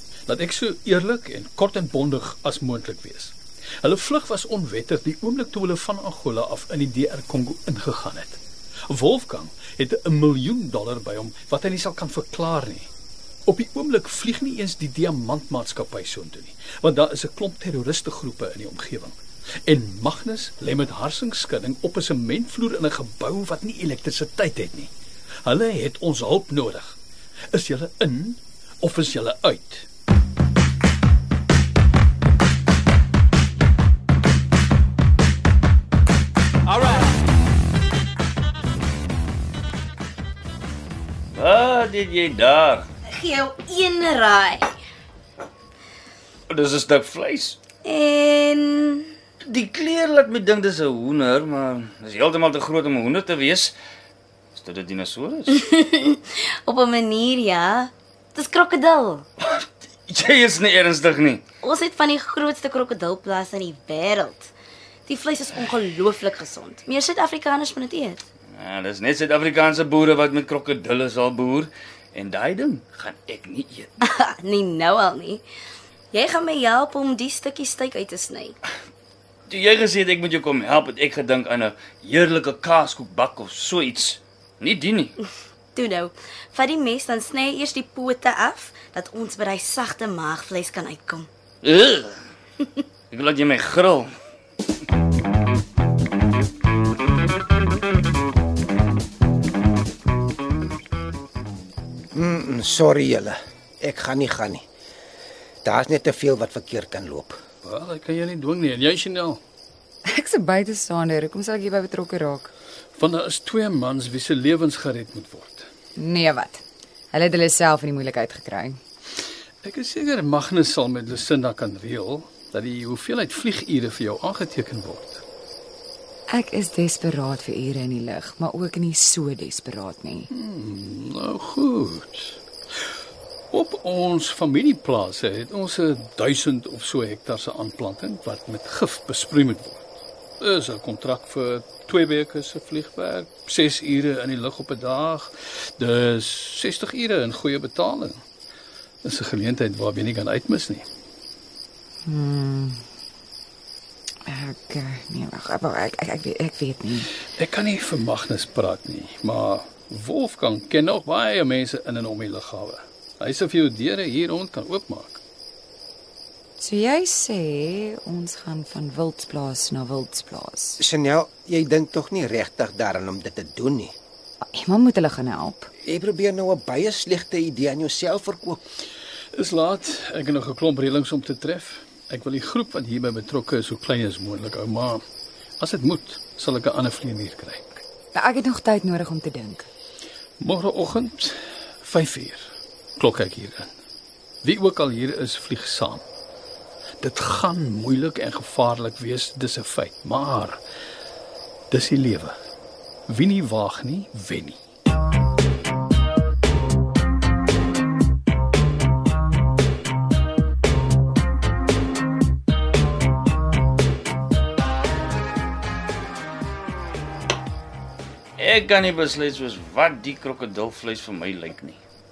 Laat ek so eerlik en kort en bondig as moontlik wees. Hulle vlug was onwettig die oomblik toe hulle van Angola af in die DR Kongo ingegaan het. Wolfgang het 'n miljoen dollar by hom wat hy nie sal kan verklaar nie. Op die oomblik vlieg nie eens die diamantmaatskappy soontoe nie, want daar is 'n klomp terroriste groepe in die omgewing. En Magnus lê met harsingskudding op 'n sementvloer in 'n gebou wat nie elektrisiteit het nie. Hulle het ons hulp nodig. Is julle in of is julle uit? Wat het jy daar? Gee jou een raai. Dis 'n stuk vleis. En Die kleur laat my dink dis 'n hoender, maar dis heeltemal te groot om 'n hoender te wees. Is dit 'n dinosourus? op 'n manier ja, dis krokodil. jy is nie ernstig nie. Ons het van die grootste krokodilplase in die wêreld. Die vleis is ongelooflik gesond. Meer Suid-Afrikaners moet dit eet. Ja, dis net Suid-Afrikaanse boere wat met krokodille sal boer en daai ding gaan ek nie eet. nie. nie nou al nie. Jy gaan my help om die stukkie steak uit te sny. Toe jy gesê het ek moet jou kom help, het ek gedink aan 'n heerlike kaaskoekbak of so iets. Nie die nie. Toe nou, vat die mes dan sny jy eers die pote af dat ons by daai sagte maagvleis kan uitkom. Ugh. Ek laat jy my gril. Mm, sorry julle. Ek gaan nie gaan nie. Daar's net te veel wat verkeerd kan loop. Wel, ek kan jou nie dwing nie en jy Chanel. Ek's 'n buitestander. Hoekom sal ek hierby betrokke raak? Want daar is twee mans wie se lewens gered moet word. Nee, wat? Hulle het hulle self in die moeilikheid gekry. Ek is seker Magnus sal met Lucinda kan reël dat die hoeveelheid vliegure vir jou aangeteken word. Ek is desperaat vir ure in die lug, maar ook nie so desperaat nie. Nou goed. Op ons familieplase het ons 'n 1000 of so hektar se aanplanting wat met gif besproei moet word. Dis 'n kontrak vir 2 weke se vliegwerk, 6 ure in die lug op 'n dag. Dis 60 ure in goeie betaling. Dis 'n geleentheid waarop jy nie kan uitmis nie. Ek eh, nee, wag, wag, ek ek ek weet, ek weet nie. Ek kan nie vir Magnus praat nie, maar Wolfgang ken nog baie mense in en om die lughawe. Hy sê vir jou deure hier rond kan oopmaak. So jy sê ons gaan van wildsplaas na wildsplaas. Chanel, jy dink tog nie regtig daaraan om dit te doen nie. Emma moet hulle gaan help. Jy probeer nou 'n baie slegte idee aan jouself verkoop. Dis laat. Ek het nog 'n klomp reëlings om te tref. Ek wil die groep wat hierby betrokke is so klein as moontlik hou, maar as dit moet, sal ek 'n ander vleienier kry. Ek het nog tyd nodig om te dink. Môreoggend 5uur klok ek hier in. Wie ook al hier is, vlieg saam. Dit gaan moeilik en gevaarlik wees, dis 'n feit, maar dis die lewe. Wie nie waag nie, wen nie. Ek kan nie besluit soos wat die krokodilvleis vir my lyk nie.